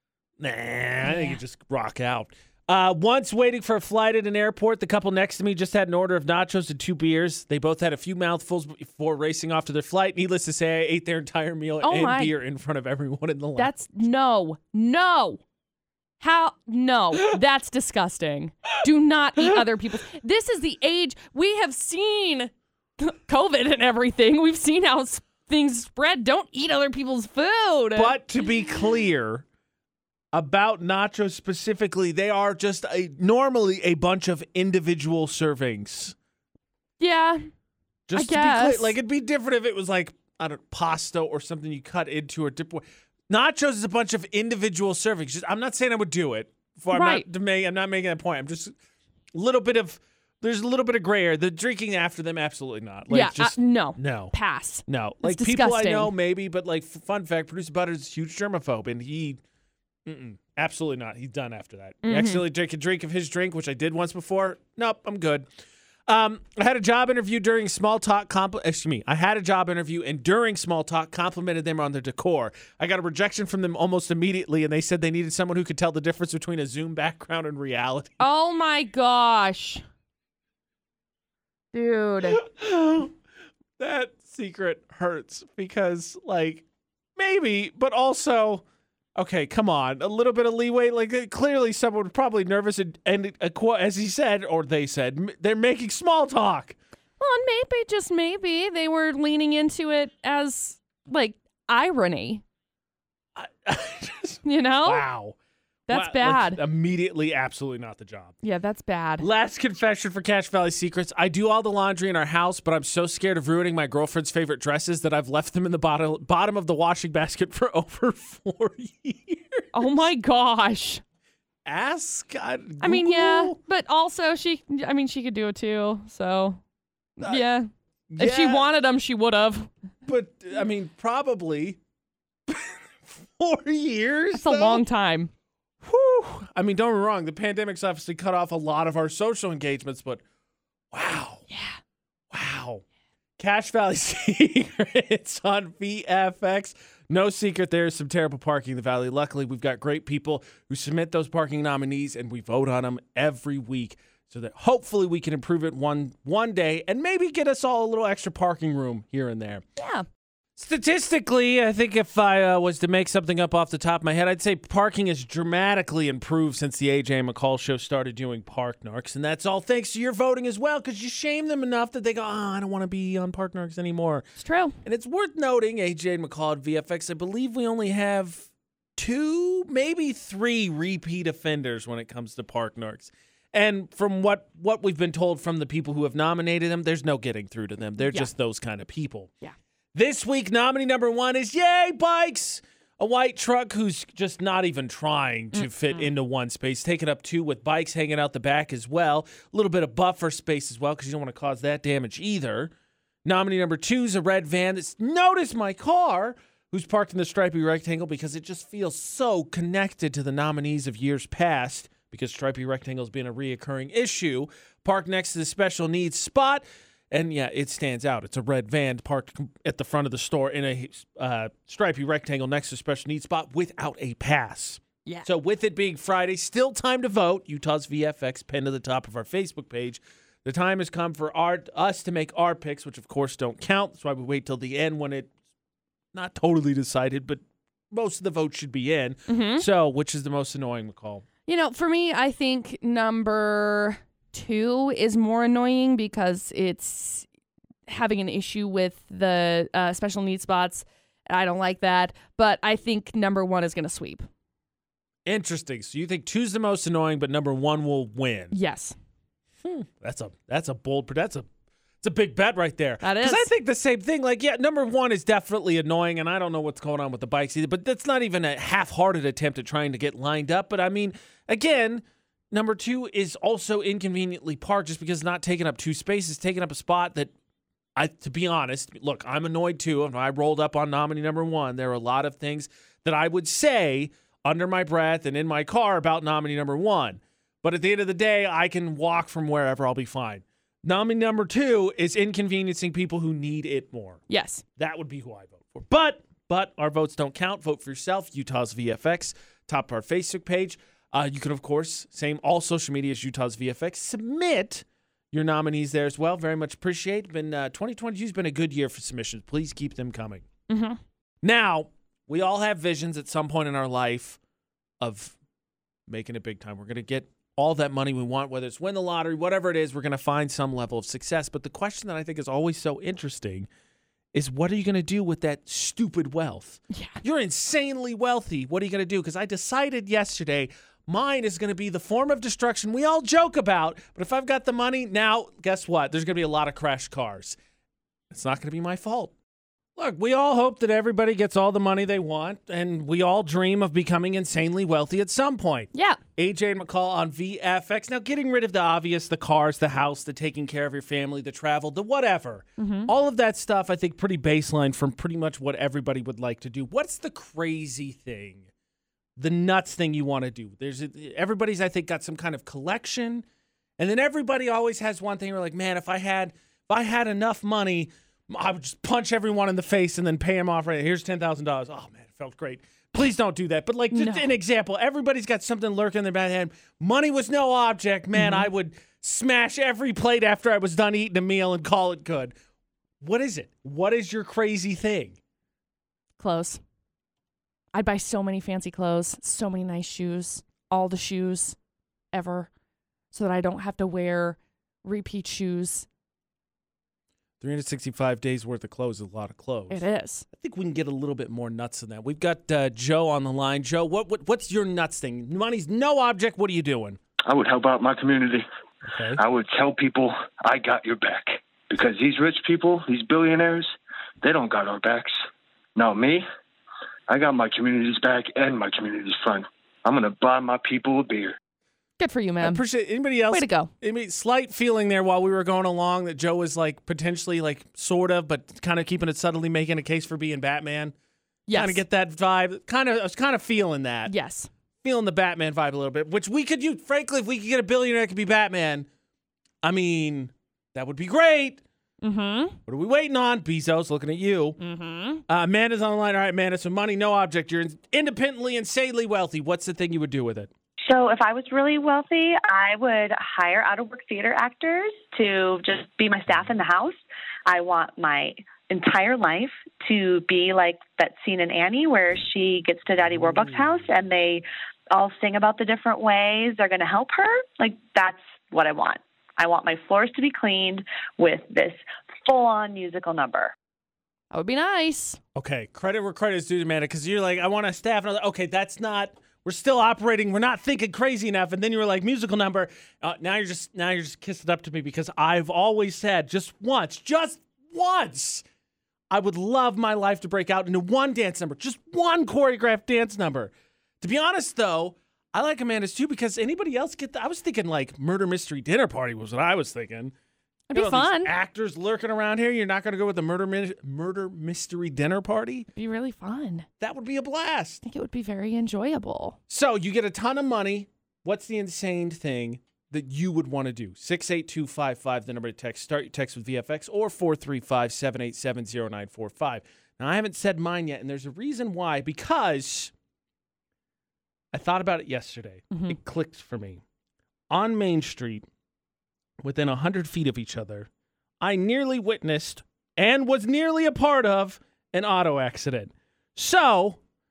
nah. I think you just rock out. Uh, once waiting for a flight at an airport, the couple next to me just had an order of nachos and two beers. They both had a few mouthfuls before racing off to their flight. Needless to say, I ate their entire meal Oh and my. beer in front of everyone in the line. That's no. No. How no, that's disgusting. Do not eat other people's. This is the age we have seen COVID and everything. We've seen how s- things spread. Don't eat other people's food. But to be clear about nachos specifically, they are just a, normally a bunch of individual servings. yeah. Just to be guess. clear, like it'd be different if it was like I don't pasta or something you cut into or dip. Nachos is a bunch of individual servings. Just, I'm not saying I would do it. For, I'm, Right. not, dema- I'm not making that point. I'm just a little bit of, there's a little bit of gray area. The drinking after them, absolutely not. Like, yeah, just, uh, no, no. pass. No. Like people I disgusting. know, maybe, but like, f- fun fact producer Butters is a huge germaphobe, and he, mm-mm, absolutely not. He's done after that. He accidentally drank a drink of his drink, which I did once before. Nope, I'm good. Um, I had a job interview during small talk. Compl- excuse me. I had a job interview and during small talk complimented them on their decor. I got a rejection from them almost immediately, and they said they needed someone who could tell the difference between a Zoom background and reality. Oh my gosh, dude. that secret hurts because like maybe but also okay come on a little bit of leeway like uh, clearly someone was probably nervous and, and uh, qu- as he said or they said m- they're making small talk Well, and maybe just maybe they were leaning into it as like irony. I- I just- You know, wow Oh, that's Wow, like, bad. immediately absolutely not the job yeah, that's bad. Last confession for Cash Valley Secrets. I do all the laundry in our house, but I'm so scared of ruining my girlfriend's favorite dresses that I've left them in the bottom, bottom of the washing basket for over four years. Oh my gosh. Ask. I, I mean, yeah, Google? but also she. I mean, she could do it too. So, Uh, yeah. If she Yeah, wanted them, she would have. But, I mean, probably four years. That's a though? long time. Whew. I mean, don't get me wrong. The pandemic's obviously cut off a lot of our social engagements, but wow. Yeah. Wow. Cash Valley Secrets on VFX. No secret there is some terrible parking in the Valley. Luckily, we've got great people who submit those parking nominees and we vote on them every week so that hopefully we can improve it one one day and maybe get us all a little extra parking room here and there. Yeah. Statistically, I think if I uh, was to make something up off the top of my head, I'd say parking has dramatically improved since the AJ McCall show started doing Park Narcs, and that's all thanks to your voting as well, because you shame them enough that they go, "Ah, I don't want to be on Park Narcs anymore." It's true. And it's worth noting, AJ and McCall at VFX, I believe we only have two, maybe three repeat offenders when it comes to Park Narcs. And from what what we've been told from the people who have nominated them, there's no getting through to them. They're Yeah. just those kind of people. Yeah. This week, nominee number one is Yay Bikes, a white truck who's just not even trying to fit into one space, taking up two with bikes hanging out the back as well. A little bit of buffer space as well because you don't want to cause that damage either. Nominee number two is a red van that's noticed my car, who's parked in the stripy rectangle because it just feels so connected to the nominees of years past because stripy rectangle's been a reoccurring issue. Parked next to the special needs spot. And yeah, it stands out. It's a red van parked com- at the front of the store in a uh, stripy rectangle next to special needs spot without a pass. Yeah. So with it being Friday, still time to vote. Utah's VFX pinned to the top of our Facebook page. The time has come for our us to make our picks, which of course don't count. That's why we wait till the end when it's not totally decided, but most of the votes should be in. hmm So, which is the most annoying, McCall? You know, for me, I think number two is more annoying because it's having an issue with the uh, special needs spots. I don't like that, but I think number one is going to sweep. Interesting. So you think two's the most annoying, but number one will win. Yes. Hmm. That's a that's a bold. pred- That's a it's a big bet right there. That Because I is. think the same thing. Like, yeah, number one is definitely annoying, and I don't know what's going on with the bikes either. But that's not even a half-hearted attempt at trying to get lined up. But I mean, again, number two is also inconveniently parked just because not taking up two spaces, taking up a spot that. I, to be honest, look, I'm annoyed too. And I rolled up on nominee number one. There are a lot of things that I would say under my breath and in my car about nominee number one. But at the end of the day, I can walk from wherever. I'll be fine. Nominee number two is inconveniencing people who need it more. Yes. That would be who I vote for. But but our votes don't count. Vote for yourself. Utah's VFX. Top of our Facebook page. Uh, you can of course same all social media as Utah's VFX. Submit your nominees there as well. Very much appreciate. Been uh, 2022's been a good year for submissions. Please keep them coming. hmm Now, we all have visions at some point in our life of making it big time. We're going to get all that money we want, whether it's win the lottery, whatever it is, we're going to find some level of success. But the question that I think is always so interesting is what are you going to do with that stupid wealth? Yeah. You're insanely wealthy. What are you going to do? Because I decided yesterday mine is going to be the form of destruction we all joke about. But if I've got the money, now guess what? There's going to be a lot of crashed cars. It's not going to be my fault. Look, we all hope that everybody gets all the money they want, and we all dream of becoming insanely wealthy at some point. Yeah. AJ and McCall on VFX. Now, getting rid of the obvious the cars, the house, the taking care of your family, the travel, the whatever. All of that stuff, I think, pretty baseline from pretty much what everybody would like to do. What's the crazy thing, the nuts thing you want to do? There's a, everybody's, I think, got some kind of collection, and then everybody always has one thing. You're like, man, if I had, if I had enough money, I would just punch everyone in the face and then pay them off. Right, here's ten thousand dollars. Oh man, it felt great. Please don't do that. But like, just No. an example. Everybody's got something lurking in their back head. Money was no object, man. Mm-hmm. I would smash every plate after I was done eating a meal and call it good. What is it? What is your crazy thing? Clothes. I'd buy so many fancy clothes, so many nice shoes, all the shoes ever, so that I don't have to wear repeat shoes. 365 days worth of clothes is a lot of clothes. It is. I think we can get a little bit more nuts than that. We've got uh, Joe on the line. Joe, what, what what's your nuts thing? Money's no object. What are you doing? I would help out my community. Okay. I would tell people I got your back because these rich people, these billionaires, they don't got our backs. Now me, I got my community's back and my community's front. I'm gonna buy my people a beer. Good for you, I man. appreciate anybody else. Um, Way to go. I mean, slight feeling there while we were going along that Joe was like potentially like sort of, but kind of keeping it subtly, making a case for being Batman. Yes. Kind of get that vibe. Kind of, I was kind of feeling that, yes. feeling the Batman vibe a little bit. Which we could use, frankly, if we could get a billionaire that could be Batman. I mean, that would be great. Mm-hmm. What are we waiting on? Bezos, looking at you. Mm-hmm. Uh, Amanda's on the line. All right, Amanda. So money, no object. You're in- independently, insanely wealthy. What's the thing you would do with it? So, if I was really wealthy, I would hire out of work theater actors to just be my staff in the house. I want my entire life to be like that scene in Annie where she gets to Daddy Warbucks' house and they all sing about the different ways they're going to help her. Like, that's what I want. I want my floors to be cleaned with this full on musical number. That would be nice. Okay, credit where credit is due, Amanda, because you're like, I want to staff. And I was like, okay, that's not. We're still operating. We're not thinking crazy enough. And then you were like, musical number. Uh, now you're just now you're just kissing up to me because I've always said just once, just once, I would love my life to break out into one dance number, just one choreographed dance number. To be honest, though, I like Amanda's too because anybody else get. The, I was thinking like murder mystery dinner party was what I was thinking. It'd be Got all these fun. actors lurking around here. You're not going to go with the murder mi- murder mystery dinner party? It'd be really fun. That would be a blast. I think it would be very enjoyable. So you get a ton of money. What's the insane thing that you would want to do? Six eight two five five. The number to text. Start your text with VFX or four three five seven eight seven zero nine four five. Now I haven't said mine yet, and there's a reason why. Because I thought about it yesterday. Mhm. It clicked for me. On Main Street, within a hundred feet of each other, I nearly witnessed and was nearly a part of an auto accident. So,